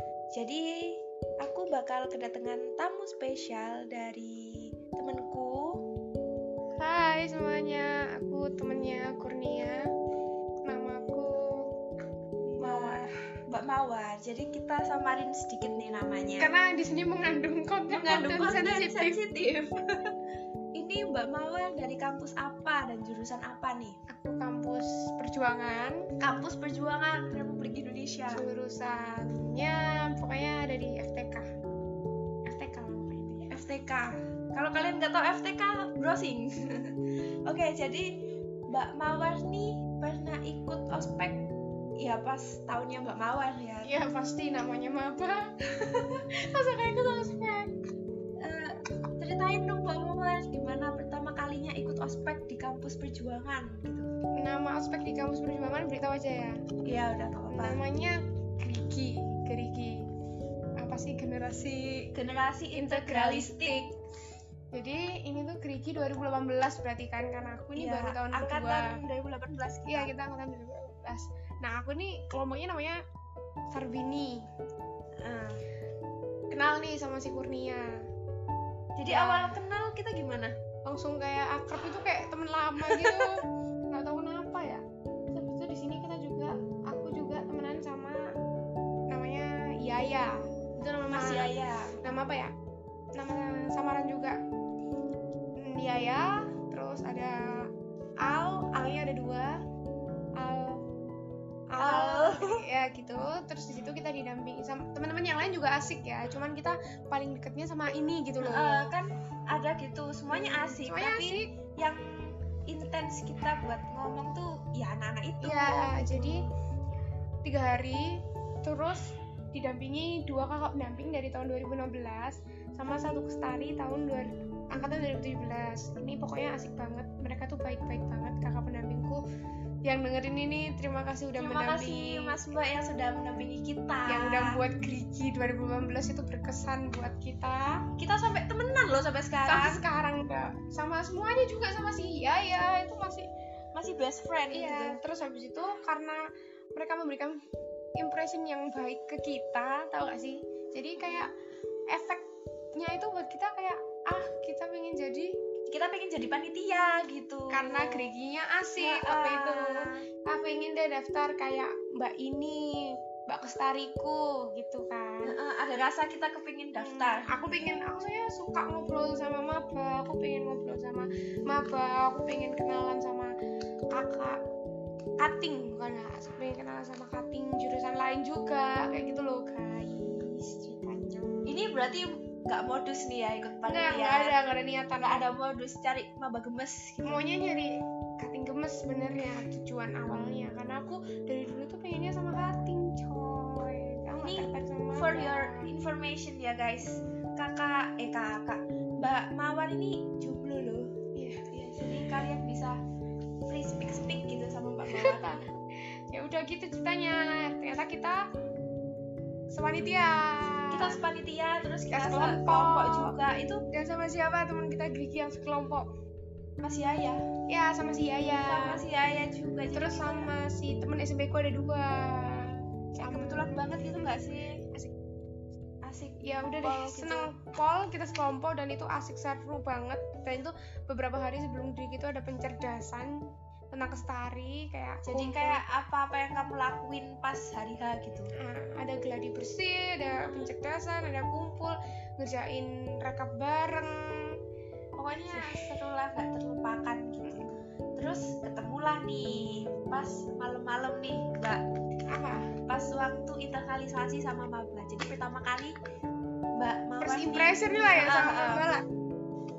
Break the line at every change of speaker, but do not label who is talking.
Jadi aku bakal kedatangan tamu spesial dari temenku.
Hai semuanya, aku temennya Kurnia. Namaku
Mawar, Mbak Mawar. Jadi kita samarin sedikit nih namanya.
karena di sini mengandung konten
Mengandung konten
sensitif.
Kan sensitif. ini Mbak Mawar dari kampus apa dan jurusan apa nih?
Aku kampus perjuangan,
Kampus Perjuangan Republik Indonesia.
jurusannya pokoknya ada di FTK.
FTK apa itu ya? FTK. Kalau kalian nggak tahu FTK, browsing. Oke, jadi Mbak Mawar nih pernah ikut ospek ya pas tahunnya Mbak Mawar ya.
Ya pasti namanya maba. Masa kayak ikut ospek?
Eh, ceritain dong Mbak Mawar gimana pertama kalinya ikut ospek di kampus Perjuangan gitu.
Nama ospek di kampus perjuangan beritahu aja ya.
Iya udah nggak apa-apa.
Namanya Gerigi, Gerigi. Apa sih generasi
Generasi integralistik.
Jadi ini tuh Kriki 2018 berarti kan karena aku ini
Ya,
baru tahun
angkatan
kedua.
2018 kita.
Iya kita angkatan 2018. Nah aku nih kelompoknya namanya Farbini.
Eh,
Kenal nih sama si Kurnia.
jadi
Ya.
awal kenal kita gimana?
Langsung kayak akrab itu kayak temen lama gitu. Gak tahu kenapa ya. Terus itu di sini kita juga aku juga temenan sama namanya Yaya. Nah, Itu nama
Mas
Yaya
Yaya.
nama apa ya nama samaran juga Hmm, Yaya terus ada Al Alnya ada dua Al
Al.
ya gitu terus di situ kita didampingi sama teman-teman yang lain juga asik ya cuman kita paling deketnya sama ini gitu loh Hmm,
Eh, kan ada gitu semuanya asik
Semuanya
tapi
asik
yang intens kita buat ngomong tuh ya anak-anak itu
ya jadi tiga hari terus didampingi dua kakak pendamping dari tahun 2016 sama satu kestari tahun 2, angkatan 2017 ini pokoknya asik banget mereka tuh baik-baik banget kakak pendampingku yang dengerin ini terima kasih udah
terima
mendampingi
kasih mas mbak yang sudah mendampingi kita
yang udah buat gerigi 2018 itu berkesan buat kita
kita sampai temenan loh sampai
sampai
sekarang
sekarang udah sama semuanya juga sama si Yaya itu masih
masih best friend gitu.
Iya, terus habis itu karena mereka memberikan impression yang baik ke kita, tau gak sih? Jadi kayak efeknya itu buat kita kayak ah kita pengen jadi
gitu kita pengen jadi panitia gitu
karena geriginya asik
Ya,
apa itu
ah.
ah pengen deh daftar kayak mbak ini mbak kestariku gitu
Eh,
kan
eh, ada rasa kita kepingin daftar
Hmm, aku pengen aku saya suka ngobrol sama maba aku pengen ngobrol sama maba aku pengen kenalan sama kakak kating bukan lah aku pengen kenalan sama kating jurusan lain juga kayak gitu loh guys ceritanya
ini berarti nggak modus nih ya ikut
enggak
panitia
enggak ada Hmm. nggak ada niatan
Nggak ada modus cari maba gemes gitu.
maunya nyari kating gemes sebenarnya tujuan awalnya karena aku dari dulu tuh pengennya sama kating coy kamu
Ini
nggak tertarik sama
For
maba.
your information ya guys, kakak eh kakak Mbak Mawar ini jomblo loh.
Iya.
Ya, jadi kalian bisa free speak speak gitu sama Mbak Mawar.
ya udah gitu ceritanya ternyata kita sepanitia
kita sepanitia terus kita
Kita
sekelompok
sekelompok.
juga itu
dan Ya, sama siapa teman kita Grigi yang sekelompok
Mas Yaya
ya sama si
sama
Yaya
si Yaya juga Jadi
terus
kita-
sama si teman SMP ku ada dua
kayak kebetulan banget gitu nggak sih asik asik
ya udah deh
Pol gitu.
seneng pol kita sekelompok dan itu asik seru banget dan itu beberapa hari sebelum Grigi itu ada pencerdasan tentang kestari kayak
jadi
kumpul.
kayak apa-apa yang kamu lakuin pas hari H gitu
Nah, ada geladi bersih ada pencerdasan ada kumpul ngerjain rekap bareng
pokoknya
Iya.
seru lah nggak terlupakan gitu terus ketemulah nih pas malam-malam nih mbak
apa
pas waktu internalisasi sama maba jadi pertama kali mbak mawar
first
nih-
impression lah ya
Ah,
sama
ah.
maba lah